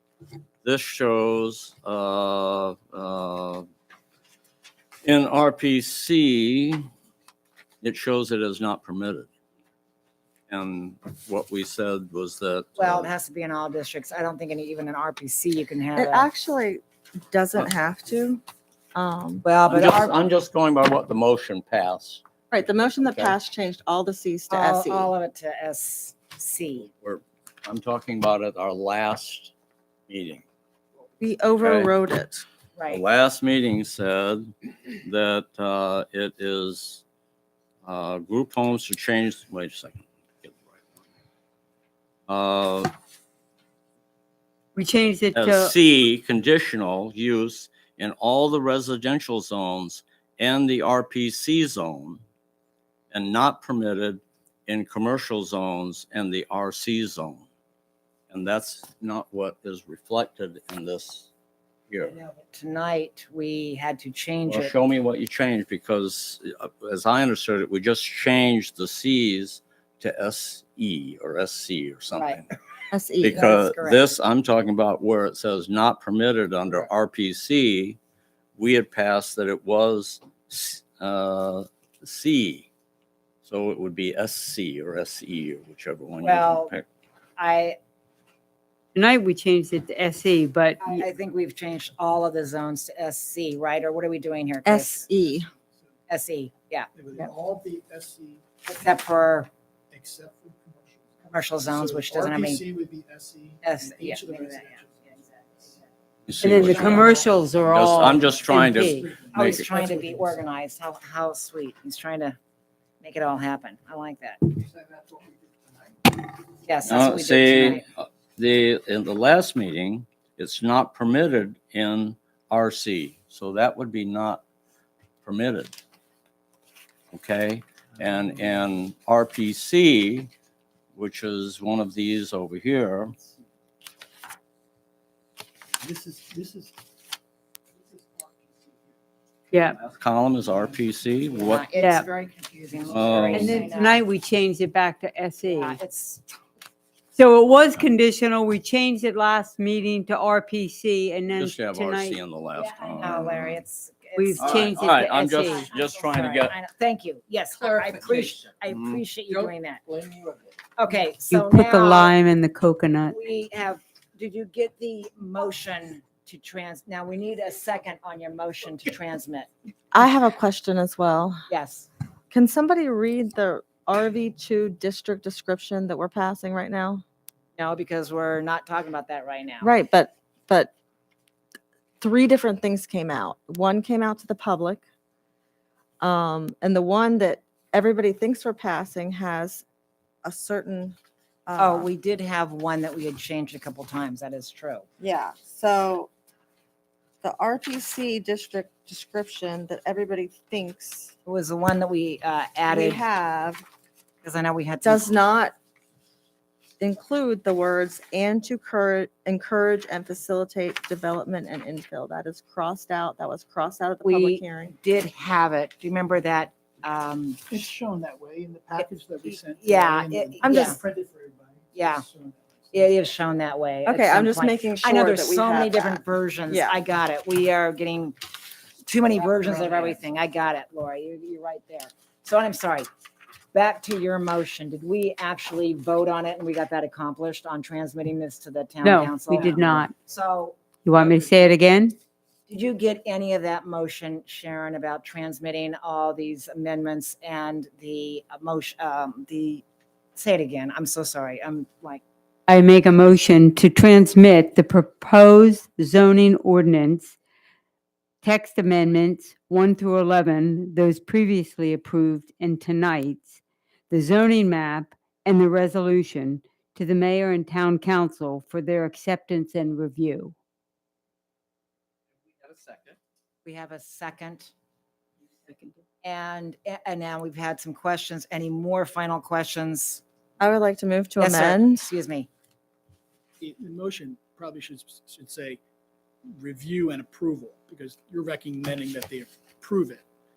This shows, uh, uh, in RPC, it shows it is not permitted. And what we said was that. Well, uh, it has to be in all districts. I don't think any, even in RPC, you can have It that. actually Oh. doesn't have to. Um, Well, I'm but just, our- I'm just going by what the motion passed. right, the motion that Okay. passed changed all the Cs to E. all, SE. all of it to SC. We're, I'm talking about at our last meeting. We overrode it. The Right, last meeting said that uh, it is uh, group homes to change, wait a second. Get the right one. We changed it Uh, uh, to, C, conditional use in all the residential zones and the RPC zone and not permitted in commercial zones and the RC zone. And that's not what is reflected in this here. No, but tonight, we had to change Well, it. show me what you changed, because uh, as I understood it, we just changed the Cs to SE or SC or something. E, SE. Because correct. this, I'm talking about where it says not permitted under RPC, we had passed that it was s- uh, C. So it would be SC or SE or whichever one you Well, pick. I, tonight we changed it to SE, but I I think we've changed all of the zones to SC, right? Or what are we doing here? Chris? SE. SE, yeah, It was all the SE except for except for commercial. commercial zones, So which doesn't have any. RPC would be SE. S- E. and yeah, each of the maybe that, residential yeah, exactly. You see and then what the you- commercials are Just- all. I'm just trying to MP. Oh, make he's it. E. trying to be organized. How, how sweet. He's trying to make it all happen. I like that. zones. So that's what we did tonight. Yes, that's what No, we did Uh, see, tonight. uh, the, in the last meeting, it's not permitted in RC, so that would be not permitted. Okay, and in RPC, which is one of these over here, This is, this is. this is RPC. Yeah, last column is RPC, Uh, what, Yeah. It's very confusing. It's Oh. very- and I then know. tonight we changed it back to SE. Uh, It's, So it was conditional. We changed it last meeting to RPC and then just have RC tonight. in the yeah, last I column. know, Larry, it's. We've it's- All right, changed all it right, to E. I'm SE. just, just trying to Sorry, get, I know. Thank you. Yes, I appreciate, I Mhm. appreciate you Yep. doing that. Blame you again. Okay, You so put the now lime in the coconut. we have, did you get the motion to trans, now we need a second on your motion to transmit. I have a question as well. Yes. Can somebody read the RV2 district description that we're passing right now? No, because we're not talking about that right now. Right, but, but three different things came out. One came out to the public. Um, and the one that everybody thinks we're passing has a certain. Oh, uh, we did have one that we had changed a couple times. That is true. Yeah, so the RPC district description that everybody thinks It was the one that we uh, we added, Mm-hmm. have because I know we had. some- does not include the words and to cur- encourage and facilitate development and infill. That is crossed out. That was crossed out at the We- public hearing. Did have it. Do you remember that? um, It's shown that way in the package that we sent. Yeah, today and it- I'm then just- Printed for everybody. It's Yeah. shown that way. It is shown that way. at Okay, I'm some just point. making sure I know that there's we so many have different that. versions. Yeah. I got it. We are getting too many versions of everything. I got it, Laura. You're, you're right there. So I'm sorry. Back to your motion. Did we actually vote on it and we got that accomplished on transmitting this to the town No, council? we did not. So You want me to say it again? Did you get any of that motion, Sharon, about transmitting all these amendments and the motion, um, the, say it again, I'm so sorry, I'm like, I make a motion to transmit the proposed zoning ordinance, text amendments 1 through 11, those previously approved, and tonight's, the zoning map and the resolution to the mayor and town council for their acceptance and review. we have a second? And, and now we've had some questions, any more final questions? I would like to move to Yes, sir. amend. Excuse me, The the motion probably should, should say review and approval because you're recommending that they approve it.